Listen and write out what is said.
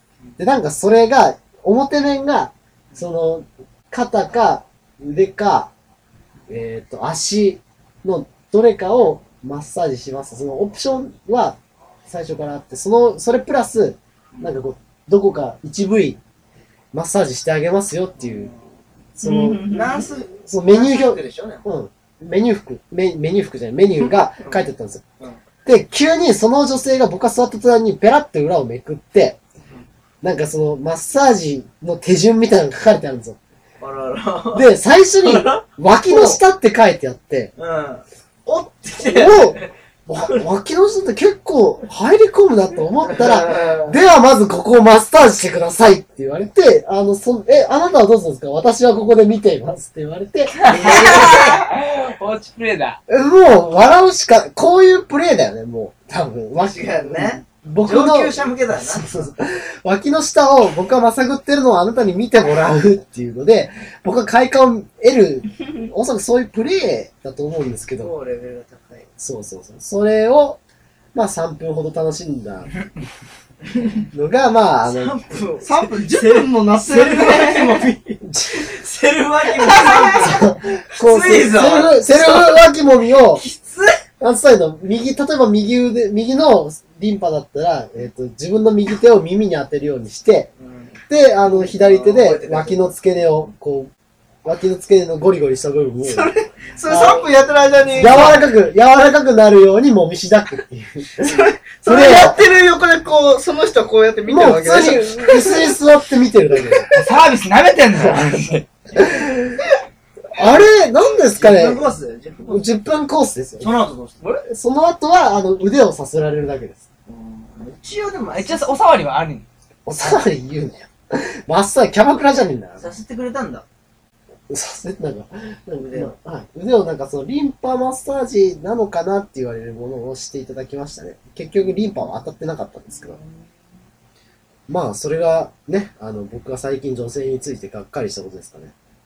で、なんかそれが、表面が、その、肩か腕か、えっ、と、足のどれかをマッサージします。そのオプションは最初からあって、その、それプラス、なんかこう、どこか一部位マッサージしてあげますよっていう、その、うんナース、そのメニュー表、でしょね。うん、メニュー服メ、メニュー服じゃない、メニューが書いてあったんですよ。うんで、急にその女性が僕が座った途端にペラッと裏をめくって、なんかそのマッサージの手順みたいなのが書かれてあるんですよ。あらあで、最初 に脇の下って書いてあって、ら。うん。おっおわ脇の下って結構入り込むなと思ったら、 ではまずここをマッサージしてくださいって言われて、あの、そんえ、あなたはどうするんですか私はここで見ていますって言われて、放置プレイだ。もう笑うしか、こういうプレイだよね、もう。多分。わ違うね。僕の、上級者向けだよそうそうそう脇の下を僕はまさぐってるのをあなたに見てもらうっていうので、僕は快感を得る、おそらくそういうプレイだと思うんですけな。ど、もうレベルが高い。そうそうそう。それを、まあ3分ほど楽しんだのが、まあ、あの、 3分。 3分、10分もなってるね。セルフワキこもう、きついセルぞフ、セルフ脇もみを、あのサイド、右、例えば右腕、右のリンパだったら、えっ、と、自分の右手を耳に当てるようにして、で、あの、左手覚えてでない脇の付け根を、こう、脇の付け根のゴリゴリした部分を、柔それ3分やってる間に、らかく、柔らかくなるようにもみしだくっていう。それやってる横でこう、その人こうやって見てるもうわ普けでし通に、ょ。椅子に座って見てるだけで。サービス舐めてん のよ。あれ、何ですかねコースだよ、10分コース。 10分コースですよ。の後どうするその後は、あの、腕をさせられるだけです。一応でも、一応お触りはあるんおさわり言うなよ。マッサージ、キャバクラじゃねえんだよ。させてくれたんだ。させなんか、腕腕をを、はい、腕をなんかそのリンパマッサージなのかなって言われるものをしていただきましたね。結局リンパは当たってなかったんですけど。まあ、それがね、あの、僕が最近女性についてがっかりしたことですかね。